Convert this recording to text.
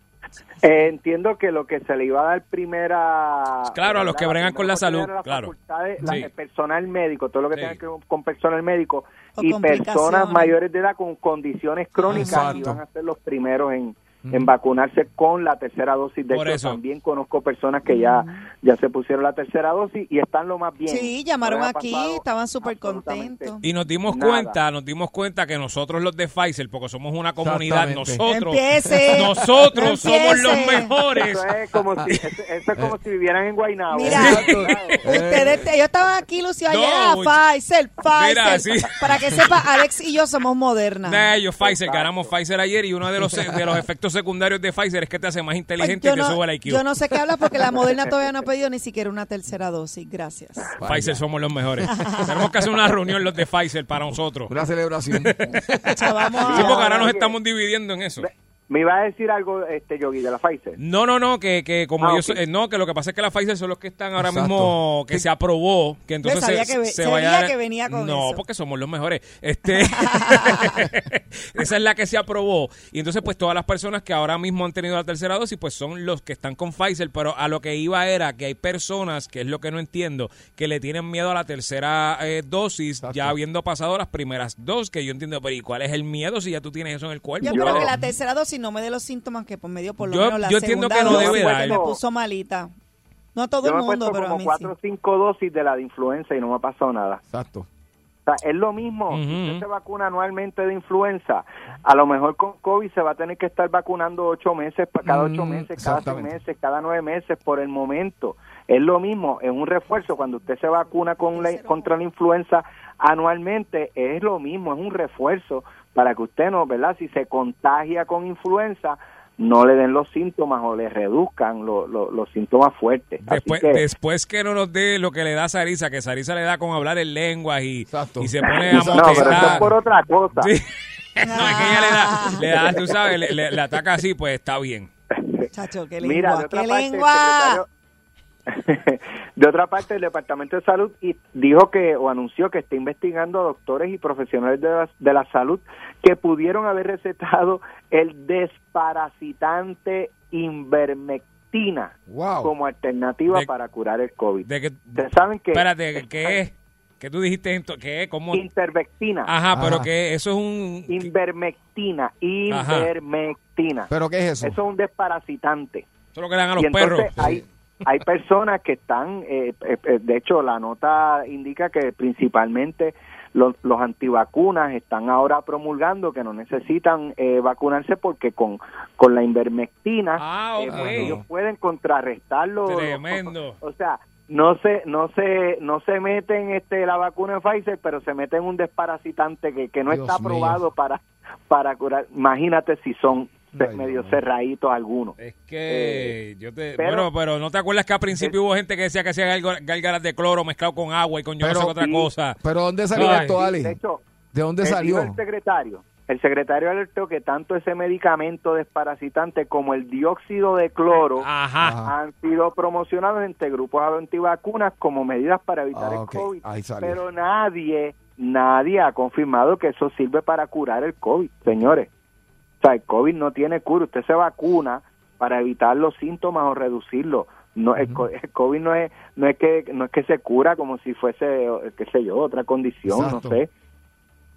Eh, entiendo que lo que se le iba a dar primera... Claro, a los que Ah, la bregan primera con la oportunidad salud, era las claro. facultades, la- Sí. el personal médico, todo lo que Sí. tenga que ver con personal médico O y complicaciones. personas mayores de edad con condiciones crónicas Exacto. iban a ser los primeros en, en vacunarse con la tercera dosis. De Mm. Por hecho, eso. también conozco personas que ya, ya se pusieron la tercera dosis y están lo más bien. Sí, llamaron No les ha aquí, pasado estaban súper absolutamente contentos. Y nos dimos Nada. cuenta, nos dimos cuenta que nosotros los de Pfizer, porque somos una comunidad, Exactamente. nosotros, Empiece. nosotros somos Empiece. los mejores. Eso es como si, eso, eso es como si vivieran en Guaynabo. Mira, Eh. ustedes, ellos estaban aquí lucidos ayer, ah, much- Pfizer, Mira, Pfizer. sí. Para que sepa, Alex y yo somos modernas. Nah, yo Pfizer, ganamos Pfizer ayer y uno de los de los efectos secundarios de Pfizer es que te hace más Ay, inteligente Pues yo y te no- sube el IQ. Yo no sé qué hablas porque la moderna todavía no ha pedido ni siquiera una tercera dosis. Gracias. Pfizer somos los mejores. Tenemos que hacer una reunión los de Pfizer para nosotros. Una celebración. Chao, vamos a- Sí, porque ahora nos Oye. estamos dividiendo en eso. Me iba a decir algo, este Yogi, de la Pfizer. No, no, no, que, que como Ah, yo ok. soy- eh, no, que lo que pasa es que la Pfizer son los que están ahora Exacto. mismo que se aprobó, que entonces sabía se, que ve- se sabía vaya a dar- que venía con No, eso. porque somos los mejores. Este Esa es la que se aprobó y entonces pues todas las personas que ahora mismo han tenido la tercera dosis pues son los que están con Pfizer, pero a lo que iba era que hay personas, que es lo que no entiendo, que le tienen miedo a la tercera eh, dosis ya habiendo pasado las primeras dos, que yo entiendo, pero ¿y cuál es el miedo si ya tú tienes eso en el cuerpo? Yo, ¿Cuál creo es? que la tercera dosis no me dé los síntomas que pues, me dio por lo Yo- menos la yo entiendo segunda que no dosis, debe porque dar. me puso malita. No a todo Yo el me he mundo, puesto pero a como mí cuatro o sí. cinco dosis de la de influenza y no me ha pasado nada. Exacto. O sea, es lo mismo. Ujú. Si usted se vacuna anualmente de influenza, a lo mejor con COVID se va a tener que estar vacunando ocho meses, pa- cada ocho Mm, meses, cada seis exactamente. meses, cada nueve meses por el momento. Es lo mismo, es un refuerzo. Cuando usted se vacuna con la- contra la influenza anualmente, es lo mismo, es un refuerzo para que usted no, ¿verdad? Si se contagia con influenza, no le den los síntomas o le reduzcan lo- lo- los síntomas fuertes. Así Después, que- después que no nos dé lo que le da Sarisa, que Sarisa le da con hablar en lenguas y, Exacto. y se pone a no, pero eso es molestar. por otra cosa. Ah. Sí. No, es que ella le da, le da, tú sabes, le, le- le ataca así, pues está bien. Chacho, qué lengua, Mira, de otra qué parte, el lengua. secretario- de otra parte, el Departamento de Salud y dijo que o anunció que está investigando a doctores y profesionales de la, de la salud que pudieron haber recetado el desparasitante invermectina Wow. como alternativa De- para curar el COVID. De que, Ustedes saben que espérate, ¿qué es? ¿Qué tú dijiste? ento- ¿Qué? ¿Cómo? Intervectina. Ajá, pero Ajá. que eso es un... Invermectina. Invermectina. ¿Pero qué es eso? Eso es un desparasitante. Eso es lo que le dan a los y entonces perros. Hay, hay personas que están, eh, eh, eh, de hecho, la nota indica que principalmente los, los antivacunas están ahora promulgando que no necesitan eh, vacunarse porque con, con la invermectina Ah, eh, pues, ellos pueden contrarrestarlo. Tremendo. O sea, no se no se no se meten este la vacuna de Pfizer, pero se meten un desparasitante que, que no Dios está mío. aprobado para para curar. Imagínate si son medio cerraditos algunos. Que yo te, Eh, pero- eh, bueno, pero no te acuerdas que al principio hubo gente que decía que hacía gargo- gárgaras de cloro mezclado con agua y con yo no sé qué otra cosa. Pero ¿dónde salió Ay. esto, Ali? De hecho, ¿De dónde eh, dijo salió? El secretario, el secretario alertó que tanto ese medicamento desparasitante como el dióxido de cloro Ajá. han sido promocionados entre grupos antivacunas como medidas para evitar Ah, ok. el COVID. Ahí salió. Pero nadie, nadie ha confirmado que eso sirve para curar el COVID, señores. O sea, el COVID no tiene cura. Usted se vacuna para evitar los síntomas o reducirlos. No, el, co- el COVID no es, no es que no es que se cura como si fuese, o- qué sé yo, otra condición, Exacto. no sé.